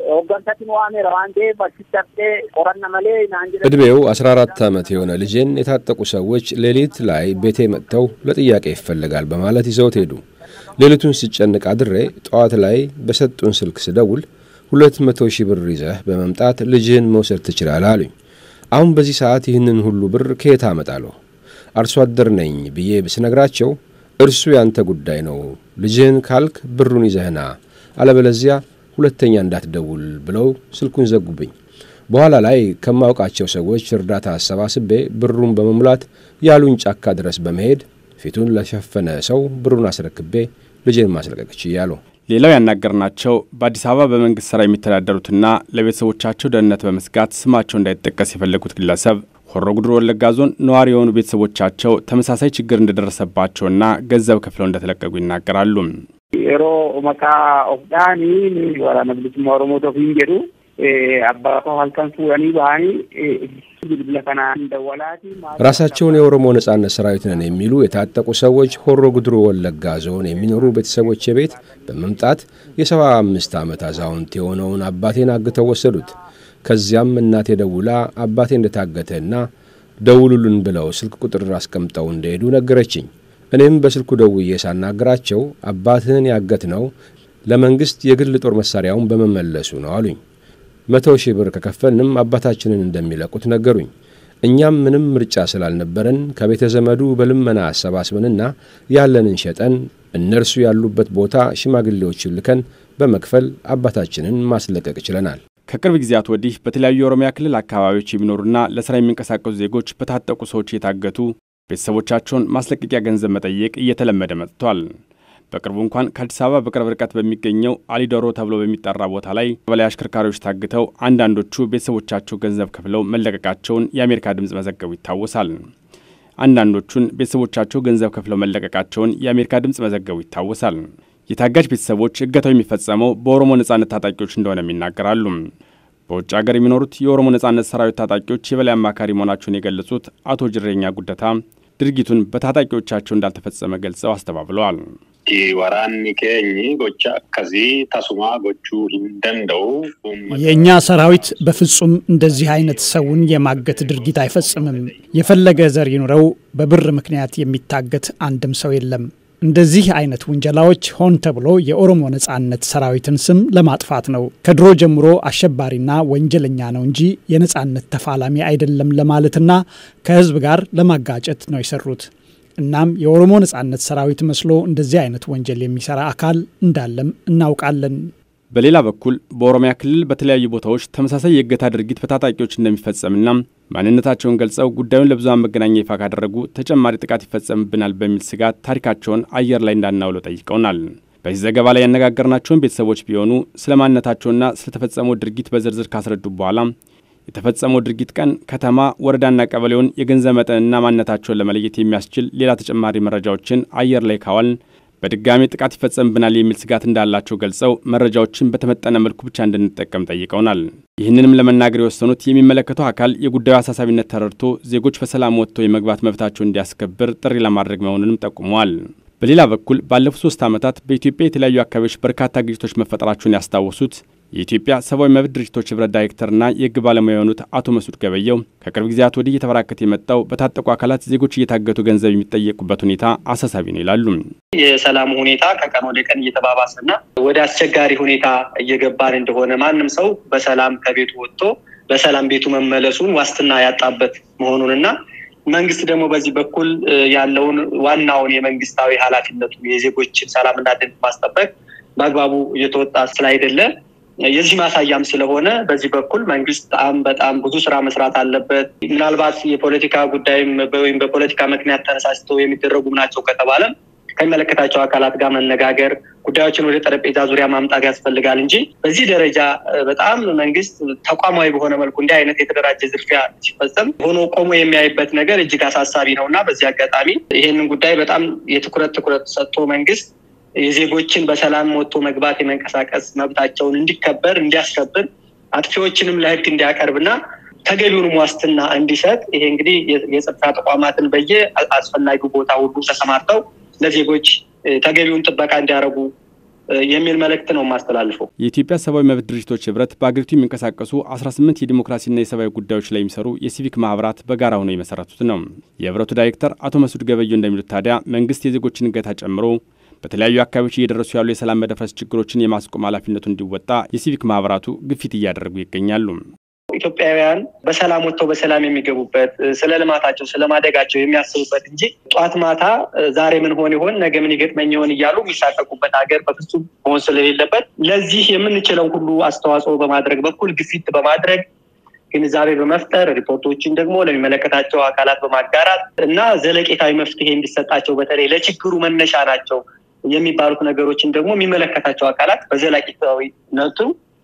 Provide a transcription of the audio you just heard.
ዕድሜው 14 ዓመት የሆነ ልጄን የታጠቁ ሰዎች ሌሊት ላይ ቤቴ መጥተው ለጥያቄ ይፈልጋል በማለት ይዘውት ሄዱ። ሌሊቱን ስጨንቅ አድሬ ጠዋት ላይ በሰጡን ስልክ ስደውል ሁለት መቶ ሺህ ብር ይዘህ በመምጣት ልጅህን መውሰድ ትችላለህ አሉኝ። አሁን በዚህ ሰዓት ይህንን ሁሉ ብር ከየት አመጣለሁ? አርሶ አደር ነኝ ብዬ ስነግራቸው እርሱ ያንተ ጉዳይ ነው፣ ልጅህን ካልክ ብሩን ይዘህና አለበለዚያ ሁለተኛ እንዳትደውል ብለው ስልኩን ዘጉብኝ። በኋላ ላይ ከማውቃቸው ሰዎች እርዳታ አሰባስቤ ብሩን በመሙላት ያሉኝ ጫካ ድረስ በመሄድ ፊቱን ለሸፈነ ሰው ብሩን አስረክቤ ልጄን ማስለቀቅ ችያለሁ። ሌላው ያናገርናቸው በአዲስ አበባ በመንግስት ስራ የሚተዳደሩትና ለቤተሰቦቻቸው ደህንነት በመስጋት ስማቸው እንዳይጠቀስ የፈለጉት ግለሰብ ሆሮ ጉድሮ ወለጋ ዞን ነዋሪ የሆኑ ቤተሰቦቻቸው ተመሳሳይ ችግር እንደደረሰባቸውና ገንዘብ ከፍለው እንደተለቀቁ ይናገራሉ። የሮ መቃ ኦፍዳኒ ወራነ ብልስማ ኦሮሞ ጀዱ አባቶ ሀልከን ፉረኒ ባህኒ ራሳቸውን የኦሮሞ ነጻነት ሰራዊት ነን የሚሉ የታጠቁ ሰዎች ሆሮ ጉድሮ ወለጋ ዞን የሚኖሩ ቤተሰቦቼ ቤት በመምጣት የሰባ አምስት ዓመት አዛውንት የሆነውን አባቴን አግተው ወሰዱት። ከዚያም እናቴ ደውላ አባቴ እንደታገተና ደውሉልን ብለው ስልክ ቁጥር አስቀምጠው እንደሄዱ ነገረችኝ። እኔም በስልኩ ደውዬ ሳናግራቸው አባትህን ያገት ነው ለመንግሥት የግል ጦር መሣሪያውን በመመለሱ ነው አሉኝ። መቶ ሺህ ብር ከከፈልንም አባታችንን እንደሚለቁት ነገሩኝ። እኛም ምንም ምርጫ ስላልነበረን ከቤተ ዘመዱ በልመና አሰባስበንና ያለንን ሸጠን እነርሱ ያሉበት ቦታ ሽማግሌዎችን ልከን በመክፈል አባታችንን ማስለቀቅ ችለናል። ከቅርብ ጊዜያት ወዲህ በተለያዩ የኦሮሚያ ክልል አካባቢዎች የሚኖሩና ለሥራ የሚንቀሳቀሱ ዜጎች በታጠቁ ሰዎች እየታገቱ ቤተሰቦቻቸውን ማስለቀቂያ ገንዘብ መጠየቅ እየተለመደ መጥቷል። በቅርቡ እንኳን ከአዲስ አበባ በቅርብ ርቀት በሚገኘው አሊዶሮ ተብሎ በሚጠራ ቦታ ላይ በላይ አሽከርካሪዎች ታግተው አንዳንዶቹ ቤተሰቦቻቸው ገንዘብ ከፍለው መለቀቃቸውን የአሜሪካ ድምፅ መዘገቡ ይታወሳል። አንዳንዶቹን ቤተሰቦቻቸው ገንዘብ ከፍለው መለቀቃቸውን የአሜሪካ ድምፅ መዘገቡ ይታወሳል። የታጋጅ ቤተሰቦች እገታው የሚፈጸመው በኦሮሞ ነጻነት ታጣቂዎች እንደሆነም ይናገራሉ። በውጭ ሀገር የሚኖሩት የኦሮሞ ነጻነት ሰራዊት ታጣቂዎች የበላይ አማካሪ መሆናቸውን የገለጹት አቶ ጅሬኛ ጉደታ ድርጊቱን በታጣቂዎቻቸው እንዳልተፈጸመ ገልጸው አስተባብለዋል። ወራን ኬኝ ጎቻ ከዚ ተሱማ ጎቹ እንደንደው የእኛ ሰራዊት በፍጹም እንደዚህ አይነት ሰውን የማገት ድርጊት አይፈጽምም። የፈለገ ዘር ይኑረው፣ በብር ምክንያት የሚታገት አንድም ሰው የለም። እንደዚህ አይነት ውንጀላዎች ሆን ተብሎ የኦሮሞ ነጻነት ሰራዊትን ስም ለማጥፋት ነው። ከድሮ ጀምሮ አሸባሪና ወንጀለኛ ነው እንጂ የነጻነት ተፋላሚ አይደለም ለማለትና ከህዝብ ጋር ለማጋጨት ነው የሰሩት። እናም የኦሮሞ ነጻነት ሰራዊት መስሎ እንደዚህ አይነት ወንጀል የሚሰራ አካል እንዳለም እናውቃለን። በሌላ በኩል በኦሮሚያ ክልል በተለያዩ ቦታዎች ተመሳሳይ የእገታ ድርጊት በታጣቂዎች እንደሚፈጸምና ማንነታቸውን ገልጸው ጉዳዩን ለብዙሃን መገናኛ ይፋ ካደረጉ ተጨማሪ ጥቃት ይፈጸምብናል በሚል ስጋት ታሪካቸውን አየር ላይ እንዳናውለው ጠይቀውናል። በዚህ ዘገባ ላይ ያነጋገርናቸውን ቤተሰቦች ቢሆኑ ስለ ማንነታቸውና ስለተፈጸመው ድርጊት በዝርዝር ካስረዱ በኋላ የተፈጸመው ድርጊት ቀን፣ ከተማ፣ ወረዳና ቀበሌውን የገንዘብ መጠንና ማንነታቸውን ለመለየት የሚያስችል ሌላ ተጨማሪ መረጃዎችን አየር ላይ ካዋል በድጋሚ ጥቃት ይፈጸምብናል የሚል ስጋት እንዳላቸው ገልጸው መረጃዎችን በተመጠነ መልኩ ብቻ እንድንጠቀም ጠይቀውናል። ይህንንም ለመናገር የወሰኑት የሚመለከተው አካል የጉዳዩ አሳሳቢነት ተረድቶ ዜጎች በሰላም ወጥተው የመግባት መብታቸውን እንዲያስከብር ጥሪ ለማድረግ መሆኑንም ጠቁመዋል። በሌላ በኩል ባለፉት ሶስት ዓመታት በኢትዮጵያ የተለያዩ አካባቢዎች በርካታ ግጭቶች መፈጠራቸውን ያስታወሱት የኢትዮጵያ ሰብአዊ መብት ድርጅቶች ህብረት ዳይሬክተርና የህግ ባለሙያ የሆኑት አቶ መስዑድ ገበየው ከቅርብ ጊዜያት ወዲህ እየተበራከተ የመጣው በታጠቁ አካላት ዜጎች እየታገቱ ገንዘብ የሚጠየቁበት ሁኔታ አሳሳቢ ነው ይላሉ። የሰላሙ ሁኔታ ከቀን ወደ ቀን እየተባባሰና ወደ አስቸጋሪ ሁኔታ እየገባን እንደሆነ ማንም ሰው በሰላም ከቤቱ ወጥቶ በሰላም ቤቱ መመለሱን ዋስትና ያጣበት መሆኑንና መንግስት ደግሞ በዚህ በኩል ያለውን ዋናውን የመንግስታዊ ኃላፊነቱን የዜጎችን ሰላምና ደህንነት ማስጠበቅ በአግባቡ እየተወጣ ስላይደለ የዚህ ማሳያም ስለሆነ በዚህ በኩል መንግስት በጣም በጣም ብዙ ስራ መስራት አለበት። ምናልባት የፖለቲካ ጉዳይም ወይም በፖለቲካ ምክንያት ተነሳስተው የሚደረጉ ናቸው ከተባለም ከሚመለከታቸው አካላት ጋር መነጋገር፣ ጉዳዮችን ወደ ጠረጴዛ ዙሪያ ማምጣት ያስፈልጋል እንጂ በዚህ ደረጃ በጣም መንግስት ተቋማዊ በሆነ መልኩ እንዲህ አይነት የተደራጀ ዝርፊያ ሲፈጸም ሆኖ ቆሞ የሚያይበት ነገር እጅግ አሳሳቢ ነው እና በዚህ አጋጣሚ ይህንን ጉዳይ በጣም የትኩረት ትኩረት ሰጥቶ መንግስት የዜጎችን በሰላም ወጥቶ መግባት የመንቀሳቀስ መብታቸውን እንዲከበር እንዲያስከብር አጥፊዎችንም ለህግ እንዲያቀርብና ተገቢውንም ዋስትና እንዲሰጥ ይሄ እንግዲህ የጸጥታ ተቋማትን በየ አስፈላጊው ቦታ ሁሉ ተሰማርተው ለዜጎች ተገቢውን ጥበቃ እንዲያደርጉ የሚል መልእክት ነው የማስተላልፈው። የኢትዮጵያ ሰብአዊ መብት ድርጅቶች ህብረት በአገሪቱ የሚንቀሳቀሱ 18 የዲሞክራሲና የሰብአዊ ጉዳዮች ላይ የሚሰሩ የሲቪክ ማህበራት በጋራ ሆነው የመሰረቱት ነው። የህብረቱ ዳይሬክተር አቶ መስዑድ ገበየሁ እንደሚሉት ታዲያ መንግስት የዜጎችን እገታ ጨምሮ በተለያዩ አካባቢዎች እየደረሱ ያሉ የሰላም መደፍረስ ችግሮችን የማስቆም ኃላፊነቱ እንዲወጣ የሲቪክ ማህበራቱ ግፊት እያደረጉ ይገኛሉ። ኢትዮጵያውያን በሰላም ወጥተው በሰላም የሚገቡበት ስለ ልማታቸው ስለ ማደጋቸው የሚያስቡበት እንጂ ጧት ማታ ዛሬ ምን ሆን ይሆን ነገ ምን ይገጥመኝ ይሆን እያሉ የሚሳቀቁበት ሀገር በፍጹም መሆን ስለሌለበት ለዚህ የምንችለው ሁሉ አስተዋጽኦ በማድረግ በኩል ግፊት በማድረግ ግንዛቤ በመፍጠር ሪፖርቶችን ደግሞ ለሚመለከታቸው አካላት በማጋራት እና ዘለቄታዊ መፍትሄ እንዲሰጣቸው በተለይ ለችግሩ መነሻ ናቸው የሚባሉት ነገሮችን ደግሞ የሚመለከታቸው አካላት በዘላቂታዊነቱ